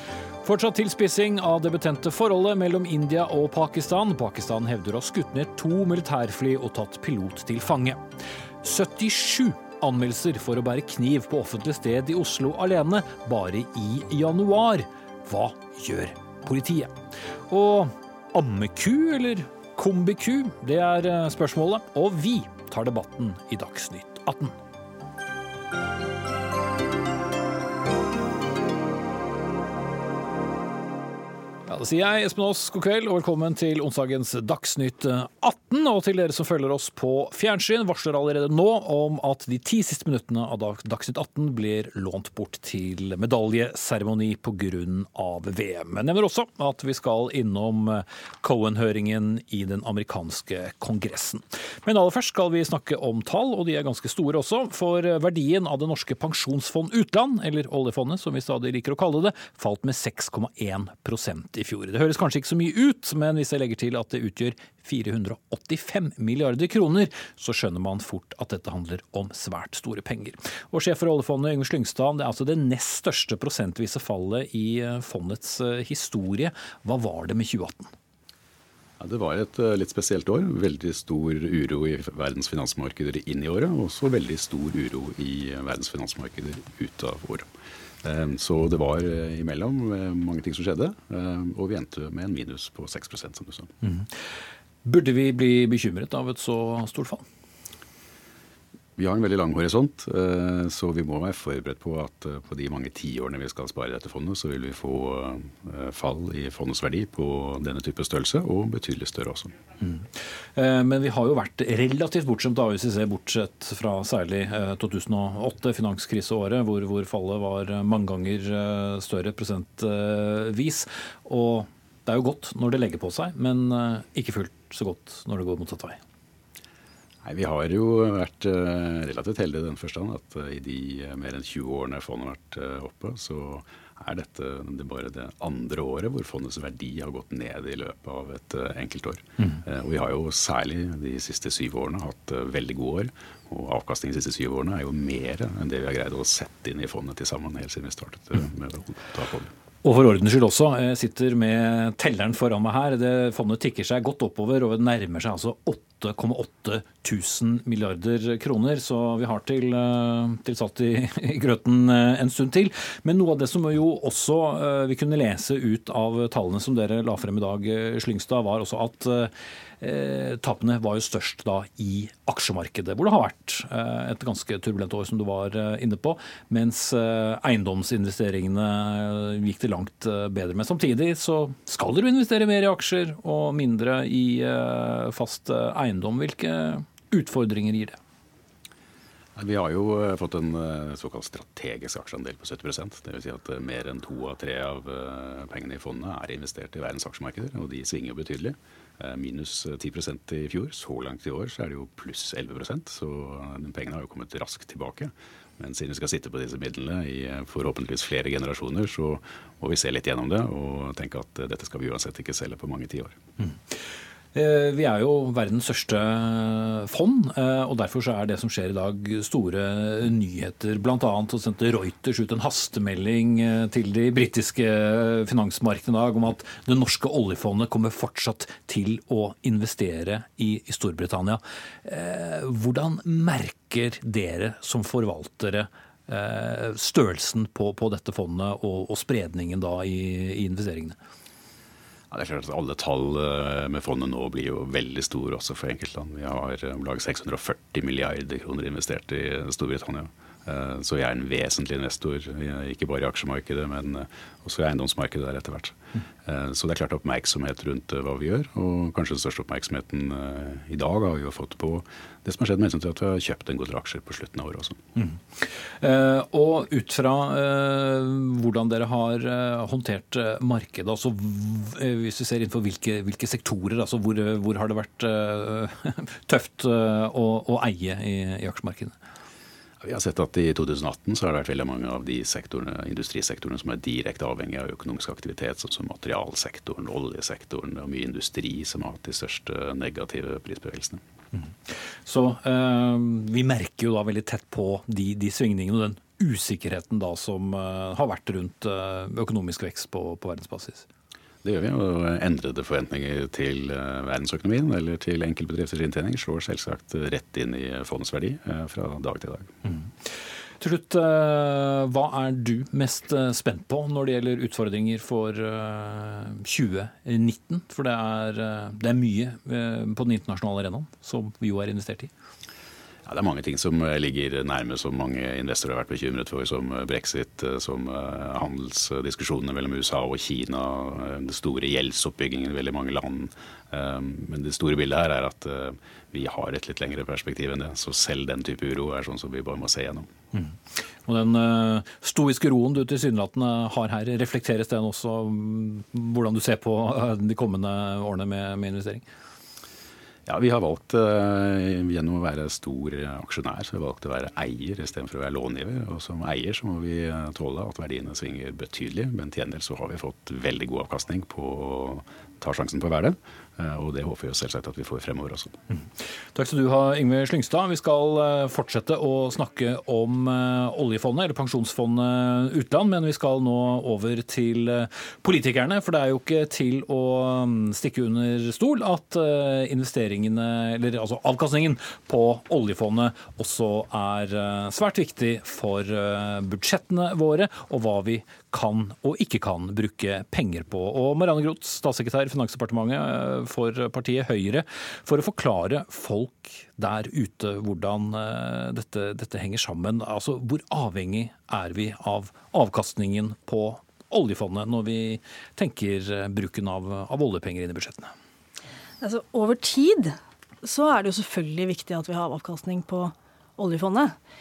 Fortsatt tilspissing av det betente forholdet mellom India og Pakistan. Pakistan hevder å ha skutt ned to militærfly og tatt pilot til fange. 77 anmeldelser for å bære kniv på offentlig sted i Oslo alene, bare i januar. Hva gjør politiet? Og ammeku eller kombiku? Det er eh, spørsmålet, og vi tar debatten i Dagsnytt 18. Da sier jeg Espen Aas god kveld og velkommen til onsdagens Dagsnytt 18. Og til dere som følger oss på fjernsyn, varsler allerede nå om at de ti siste minuttene av Dagsnytt 18 blir lånt bort til medaljeseremoni pga. VM. Jeg nevner også at vi skal innom Cohen-høringen i den amerikanske kongressen. Men aller først skal vi snakke om tall, og de er ganske store også. For verdien av det norske pensjonsfond utland, eller oljefondet som vi stadig liker å kalle det, falt med 6,1 i fjor. Det høres kanskje ikke så mye ut, men hvis jeg legger til at det utgjør 485 milliarder kroner, så skjønner man fort at dette handler om svært store penger. Og Sjef for oljefondet Yngve Slyngstad, det er altså det nest største prosentvise fallet i eh, fondets eh, historie. Hva var det med 2018? Ja, det var et eh, litt spesielt år. Veldig stor uro i verdens finansmarkeder inn i året, og også veldig stor uro i verdens finansmarkeder ut av året. Eh, Så det var eh, imellom eh, mange ting som skjedde, eh, og vi endte med en minus på 6% som du sa. Burde vi bli bekymret av et så stort fall? Vi har en veldig lang horisont, eh, så vi må være forberedt på at eh, på de mange tiårene vi skal spare dette fondet, så vil vi få eh, fall i fondets verdi på denne type størrelse, og betydelig større også. Mm. Men vi har jo vært relativt bortskjemt av UCC, bortsett fra særlig eh, 2008, finanskriseåret, hvor, hvor fallet var mange ganger større prosentvis. Og det er jo godt når det legger på seg, men ikke fullt så godt når det går motsatt vei. Nei, Vi har jo vært eh, relativt heldige i den forstand at eh, i de eh, mer enn 20 årene fondet har vært oppe, så er dette det bare det andre året hvor fondets verdi har gått ned i løpet av et enkeltår. Eh, og vi har jo særlig de siste syv årene hatt veldig gode år. Og avkastningen de siste syv årene er jo mer enn det vi har greid å sette inn i fondet til sammen helt siden vi startet med å ta på det. Og for ordens skyld også, jeg sitter med telleren foran meg her. Det Fondet tikker seg godt oppover og nærmer seg altså 8,8 tusen milliarder kroner. Så vi har til, eh, til satt i, i grøten eh, en stund til. Men noe av det som jo også eh, vi kunne lese ut av tallene som dere la frem i dag, eh, Slyngstad, var også at eh, tapene var jo størst da i aksjemarkedet, hvor det har vært eh, et ganske turbulent år, som du var eh, inne på. Mens eh, eiendomsinvesteringene eh, gikk det langt eh, bedre med. Samtidig så skal dere investere mer i aksjer og mindre i eh, fast eh, eiendom. Hvilke utfordringer gir det? Vi har jo eh, fått en eh, såkalt strategisk aksjeandel på 70% Dvs. Si at eh, mer enn to av tre av eh, pengene i fondet er investert i verdens aksjemarkeder, og de svinger jo betydelig. Eh, Minus 10% i fjor. Så langt i år så er det jo pluss 11% så eh, pengene har jo kommet raskt tilbake. Men siden vi skal sitte på disse midlene i eh, forhåpentligvis flere generasjoner, så må vi se litt gjennom det og tenke at eh, dette skal vi uansett ikke selge på mange tiår. Eh, Vi er jo verdens største fond, eh, og derfor så er det som skjer i dag store nyheter. Så sendte Reuters ut en hastemelding eh, til de britiske finansmarkedene i dag om at det norske oljefondet kommer fortsatt til å investere i, Storbritannia. Eh, Hvordan merker dere som forvaltere eh, størrelsen på, dette fondet og, spredningen i, i investeringene? Ja, det er klart at Alle tall eh, med fondet nå blir jo veldig store også for enkeltland. Vi har eh, om lag 640 milliarder kroner investert i Storbritannia. Eh, Så vi er en vesentlig investor, ikke bare i aksjemarkedet, men eh, også i eiendomsmarkedet der etter hvert. Eh, Så det er klart oppmerksomhet rundt hva vi gjør, og kanskje den største oppmerksomheten i dag har vi jo fått på det som har skjedd med hensyn til at vi har kjøpt en god del aksjer på slutten av året også. Mm. og ut fra hvordan dere har håndtert markedet, altså hvis vi ser innenfor hvilke, hvilke sektorer, altså hvor, hvor har det vært tøft å, å eie i, i aksjemarkedet? Vi har sett at I 2018 så har det vært veldig mange av de industrisektorene som er direkte avhengig av økonomisk aktivitet, sånn som materialsektoren, oljesektoren og mye industri som har hatt de største negative prisbevegelsene. Mm. Så eh, vi merker jo da veldig tett på de, de svingningene og den usikkerheten da som eh, har vært rundt eh, økonomisk vekst på, på verdensbasis. Det gjør vi. og Endrede forventninger til eh, verdensøkonomien eller til enkeltbedrifters inntjening slår selvsagt rett inn i fondets verdi eh, fra dag til dag. Mm. Til slutt, eh, hva er du mest spent på når det gjelder utfordringer for 2019? For det er, det er mye på den internasjonale arenaen som vi jo er investert i. Ja, det er mange ting som eh, ligger nærme som mange investorer har vært bekymret for, som eh, brexit, eh, som handelsdiskusjonene mellom USA og Kina, den store gjeldsoppbyggingen i veldig mange land. Men det store bildet her er at vi har et litt lengre perspektiv enn det. Så selv den type uro er sånn som vi bare må se gjennom. Mm. Og Den stoiske roen du tilsynelatende har her, reflekteres den også mm, hvordan du ser på de kommende årene med, med investering? Ja, Vi har valgt uh, gjennom å være stor aksjonær, så vi valgt å være eier istedenfor å være långiver. Og som eier så må vi eh, tåle at verdiene svinger betydelig, men til gjengjeld så har vi fått veldig god avkastning på å ta sjansen på å være det. Eh, og det håper vi selvsagt at vi får fremover også. Mm. Takk skal du ha, Yngve Slyngstad. Vi skal eh, fortsette å snakke om eh, oljefondet, eller pensjonsfondet utland, men vi skal nå over til politikerne. For det er jo ikke til å mm, stikke under stol at investeringene, eller altså avkastningen på oljefondet også er svært viktig for budsjettene våre, og hva vi kan og ikke kan bruke penger på. Og Marianne Groth, statssekretær i Finansdepartementet for partiet Høyre, for å forklare folk der ute hvordan eh, dette, dette henger sammen. Altså, Hvor avhengig er vi av avkastningen på oljefondet når vi tenker eh, bruken av, av oljepenger inn i budsjettene? Altså, over tid så er det jo selvfølgelig viktig at vi har avkastning på oljefondet.